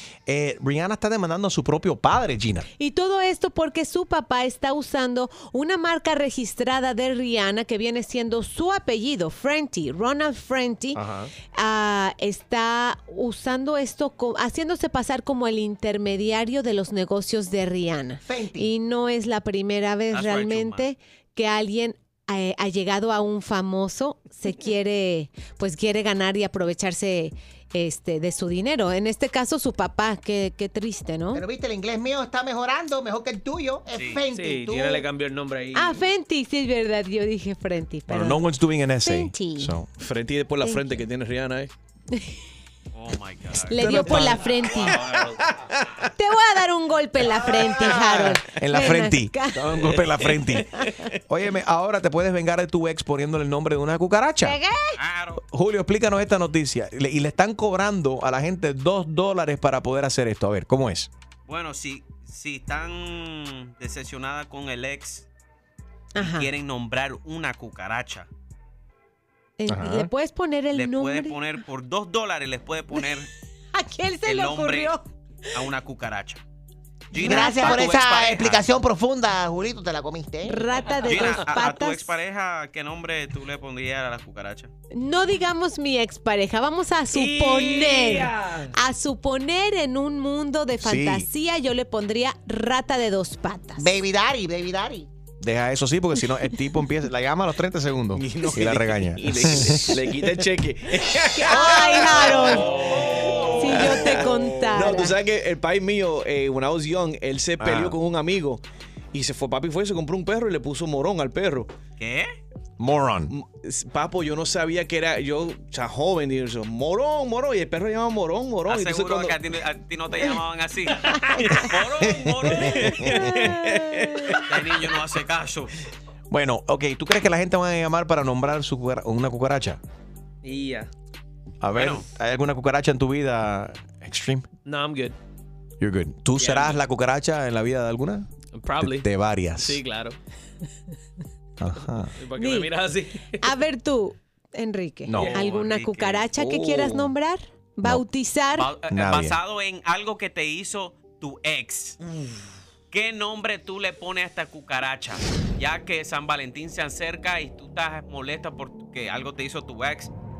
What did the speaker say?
Eh, Rihanna está demandando a su propio padre, Gina. Y todo esto porque su papá está usando una marca registrada de Rihanna que viene siendo su apellido, Fenty, Ronald Fenty. Ajá. ah, está usando esto, co- haciéndose pasar como el intermediario de los negocios de Rihanna. Y no es la primera vez That's right, realmente que alguien eh, ha llegado a un famoso, se quiere, pues quiere ganar y aprovecharse este, de su dinero. En este caso, su papá, qué, qué triste, ¿no? Pero viste, el inglés mío está mejorando, mejor que el tuyo. Es Fenty. Sí, tú- Gina le cambió el nombre ahí. Ah, Fenty, sí, es verdad. Yo dije Fenty. Bueno, perdón. no one's doing an essay. Fenty. so. Frente y después la frente que tiene Rihanna, ¿eh? Oh my God. Le dio por la frente. Te voy a dar un golpe en la frente, Harold. En la Ven frente. acá. Dame un golpe en la frente. Óyeme, ahora te puedes vengar de tu ex poniéndole el nombre de una cucaracha. ¿De qué? Julio, explícanos esta noticia. Le- y le están cobrando a la gente dos dólares para poder hacer esto. A ver, ¿cómo es? Bueno, si, si están decepcionadas con el ex y Ajá. quieren nombrar una cucaracha, En- Ajá. Eh, ¿Le puedes poner el les nombre? puede poner, por dos dólares les puede poner ¿A quién se el le nombre ocurrió? a una cucaracha. Gina, Gracias a por tu esa expareja- explicación profunda, Julito, te la comiste. ¿eh? Rata Gina, a- A, tu expareja, ¿qué nombre tú le pondrías a la cucaracha? No digamos mi expareja, vamos a suponer. A suponer en un mundo de fantasía, yo le pondría rata de dos patas. Baby Daddy, Baby Daddy. Deja eso así, porque si no, el tipo empieza, la llama a los 30 segundos y, la regaña. Y le, quita- le quita el cheque. Ay, Harold. Si yo te contara. No, tú sabes que el país mío, eh, when I was young, él se Ah. peleó con un amigo y se fue, papi fue, se compró un perro y le puso morón al perro. ¿Qué? Moron. Papo, yo no sabía que era, yo, o sea, joven, y yo, morón, morón, y el perro llamaba morón, morón. Y entonces Seguro cuando- que a ti, a ti no te llamaban así. Este niño no hace caso. Bueno, ok, ¿tú crees que la gente va a llamar para nombrar su cucara- una cucaracha? Y ya. A ver, ¿hay alguna cucaracha en tu vida, Extreme? No, I'm good. You're good. ¿Tú serás la cucaracha en la vida de alguna? Probably. De, de varias. Sí, claro. Ajá. Porque me Di. miras así. A ver tú, Enrique, No. ¿alguna Enrique. cucaracha que Oh. quieras nombrar? Bautizar. Ba- eh, Nadie. basado en algo que te hizo tu ex. ¿Qué nombre tú le pones a esta cucaracha? Ya que San Valentín se acerca y tú estás molesta porque algo te hizo tu ex,